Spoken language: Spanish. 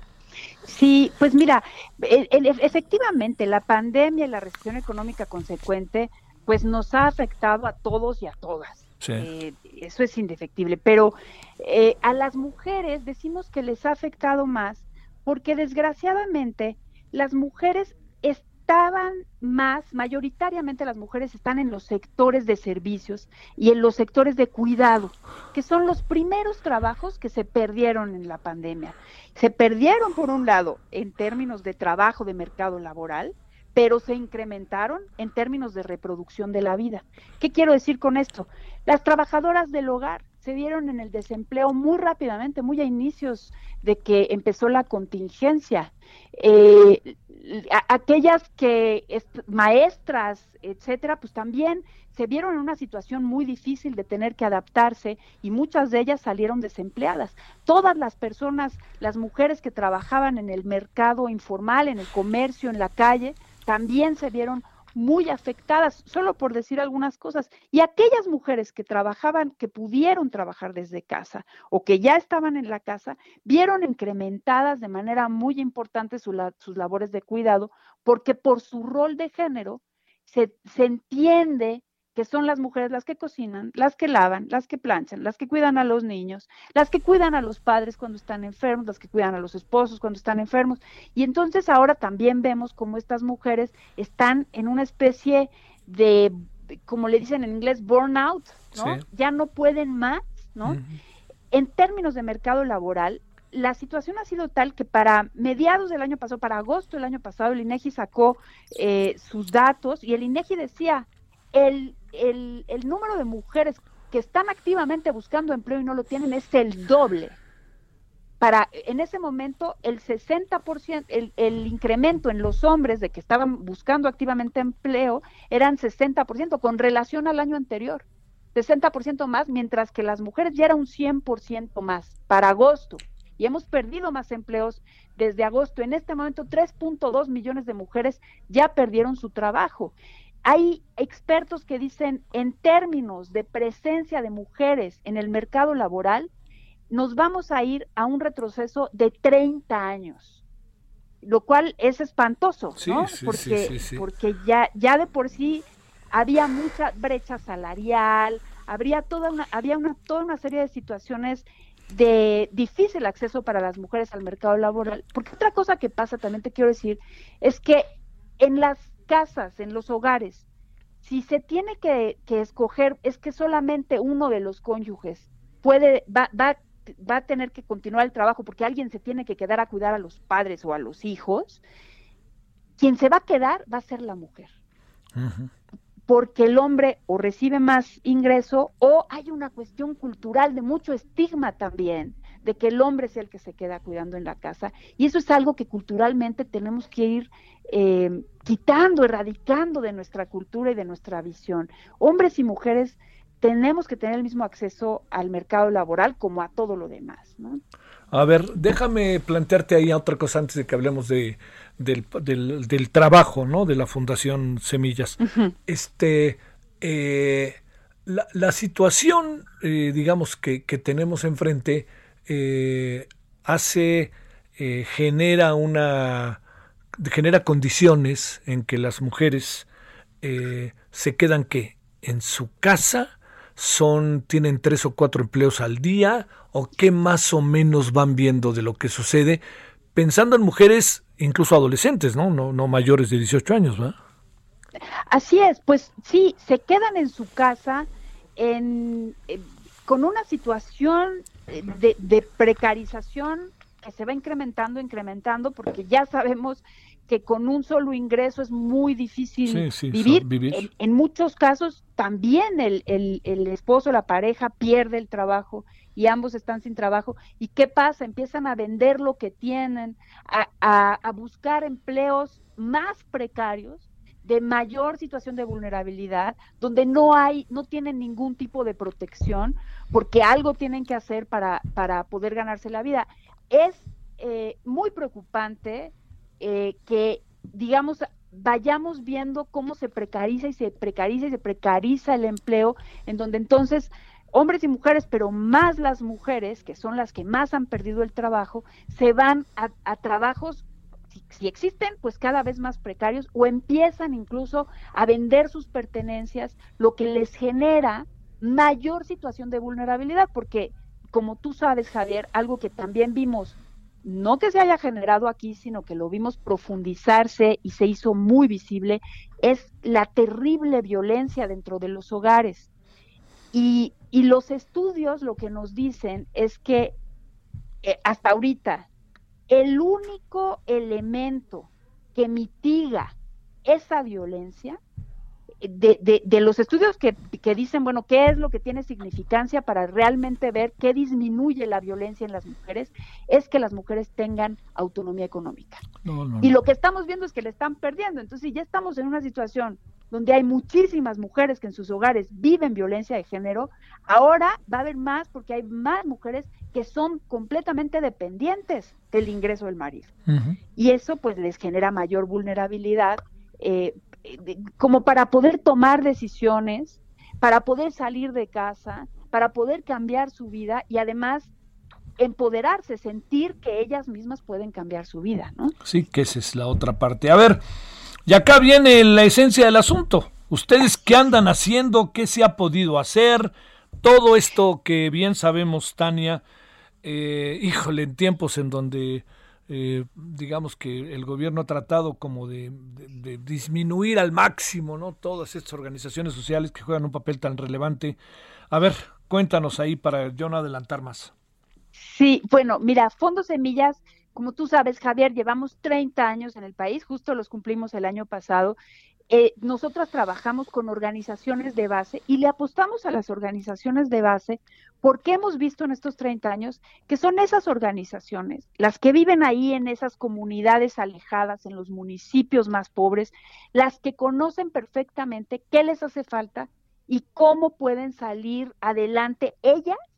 Sí, pues mira, efectivamente la pandemia y la recesión económica consecuente pues nos ha afectado a todos y a todas. Eh, eso es indefectible. Pero eh, a las mujeres decimos que les ha afectado más porque desgraciadamente las mujeres estaban más, mayoritariamente las mujeres están en los sectores de servicios y en los sectores de cuidado, que son los primeros trabajos que se perdieron en la pandemia. Se perdieron, por un lado, en términos de trabajo de mercado laboral, pero se incrementaron en términos de reproducción de la vida. ¿Qué quiero decir con esto? Las trabajadoras del hogar se vieron en el desempleo muy rápidamente, muy a inicios de que empezó la contingencia. Eh, aquellas que maestras, etcétera, pues también se vieron en una situación muy difícil de tener que adaptarse y muchas de ellas salieron desempleadas. Todas las personas, las mujeres que trabajaban en el mercado informal, en el comercio, en la calle, también se vieron muy afectadas, solo por decir algunas cosas. Y aquellas mujeres que trabajaban, que pudieron trabajar desde casa o que ya estaban en la casa, vieron incrementadas de manera muy importante sus labores de cuidado, porque por su rol de género se, se entiende que son las mujeres las que cocinan, las que lavan, las que planchan, las que cuidan a los niños, las que cuidan a los padres cuando están enfermos, las que cuidan a los esposos cuando están enfermos. Y entonces ahora también vemos cómo estas mujeres están en una especie de como le dicen en inglés, burnout, ¿no? Ya no pueden más, ¿no? En términos de mercado laboral, la situación ha sido tal que para mediados del año pasado, para agosto del año pasado, el INEGI sacó eh, sus datos y el INEGI decía, el, el, el número de mujeres que están activamente buscando empleo y no lo tienen es el doble para en ese momento el 60%, el, el incremento en los hombres de que estaban buscando activamente empleo eran 60% con relación al año anterior. 60% más, mientras que las mujeres ya era un 100% más para agosto. Y hemos perdido más empleos desde agosto. En este momento, 3.2 millones de mujeres ya perdieron su trabajo. Hay expertos que dicen, en términos de presencia de mujeres en el mercado laboral, nos vamos a ir a un retroceso de 30 años, lo cual es espantoso, ¿no? porque, porque ya, ya de por sí había mucha brecha salarial, habría toda una, había una, toda una serie de situaciones de difícil acceso para las mujeres al mercado laboral. Porque otra cosa que pasa, también te quiero decir, es que en las casas, en los hogares, si se tiene que, que escoger, es que solamente uno de los cónyuges puede, va, va va a tener que continuar el trabajo porque alguien se tiene que quedar a cuidar a los padres o a los hijos, quien se va a quedar va a ser la mujer. Porque el hombre o recibe más ingreso o hay una cuestión cultural de mucho estigma también, de que el hombre es el que se queda cuidando en la casa. Y eso es algo que culturalmente tenemos que ir eh, quitando, erradicando de nuestra cultura y de nuestra visión. Hombres y mujeres tenemos que tener el mismo acceso al mercado laboral como a todo lo demás. ¿no? A ver, déjame plantearte ahí otra cosa antes de que hablemos de, del, del, trabajo, ¿no? De la Fundación Semillas. Este, eh, la, la, situación, eh, digamos, que, que, tenemos enfrente eh, hace, genera una, genera condiciones en que las mujeres se quedan, ¿qué? En su casa, son tienen tres o cuatro empleos al día o qué más o menos van viendo de lo que sucede pensando en mujeres incluso adolescentes no no, no mayores de 18 años ¿verdad? así es pues sí se quedan en su casa en, con una situación de, de precarización que se va incrementando incrementando porque ya sabemos que con un solo ingreso es muy difícil vivir. En, muchos casos también el, el, el, esposo, la pareja pierde el trabajo y ambos están sin trabajo. ¿Y qué pasa? Empiezan a vender lo que tienen, a, a, buscar empleos más precarios de mayor situación de vulnerabilidad, donde no hay, no tienen ningún tipo de protección, porque algo tienen que hacer para, para poder ganarse la vida. Es eh, muy preocupante eh, que, digamos, vayamos viendo cómo se precariza y se precariza y se precariza el empleo, en donde entonces hombres y mujeres, pero más las mujeres, que son las que más han perdido el trabajo, se van a, trabajos, si, existen, pues cada vez más precarios, o empiezan incluso a vender sus pertenencias, lo que les genera mayor situación de vulnerabilidad, porque como tú sabes, Javier, algo que también vimos no que se haya generado aquí, sino que lo vimos profundizarse y se hizo muy visible, es la terrible violencia dentro de los hogares. Y, los estudios lo que nos dicen es que eh, hasta ahorita el único elemento que mitiga esa violencia de, de, los estudios que, que, dicen, bueno, qué es lo que tiene significancia para realmente ver qué disminuye la violencia en las mujeres, es que las mujeres tengan autonomía económica. Y lo que estamos viendo es que le están perdiendo. Entonces, si ya estamos en una situación donde hay muchísimas mujeres que en sus hogares viven violencia de género, ahora va a haber más porque hay más mujeres que son completamente dependientes del ingreso del marido. Y eso pues les genera mayor vulnerabilidad eh, como para poder tomar decisiones, para poder salir de casa, para poder cambiar su vida y además empoderarse, sentir que ellas mismas pueden cambiar su vida, ¿no? Sí, que esa es la otra parte. A ver, y acá viene la esencia del asunto. ¿Ustedes qué andan haciendo? ¿Qué se ha podido hacer? Todo esto que bien sabemos, Tania, eh, híjole, en tiempos en donde eh, digamos que el gobierno ha tratado como de, disminuir al máximo, ¿no? Todas estas organizaciones sociales que juegan un papel tan relevante. A ver, cuéntanos ahí para yo no adelantar más. Sí, bueno, mira, Fondos Semillas, como tú sabes, Javier, llevamos 30 años en el país, justo los cumplimos el año pasado, eh, nosotras trabajamos con organizaciones de base y le apostamos a las organizaciones de base porque hemos visto en estos 30 años que son esas organizaciones, las que viven ahí en esas comunidades alejadas, en los municipios más pobres, las que conocen perfectamente qué les hace falta y cómo pueden salir adelante ellas,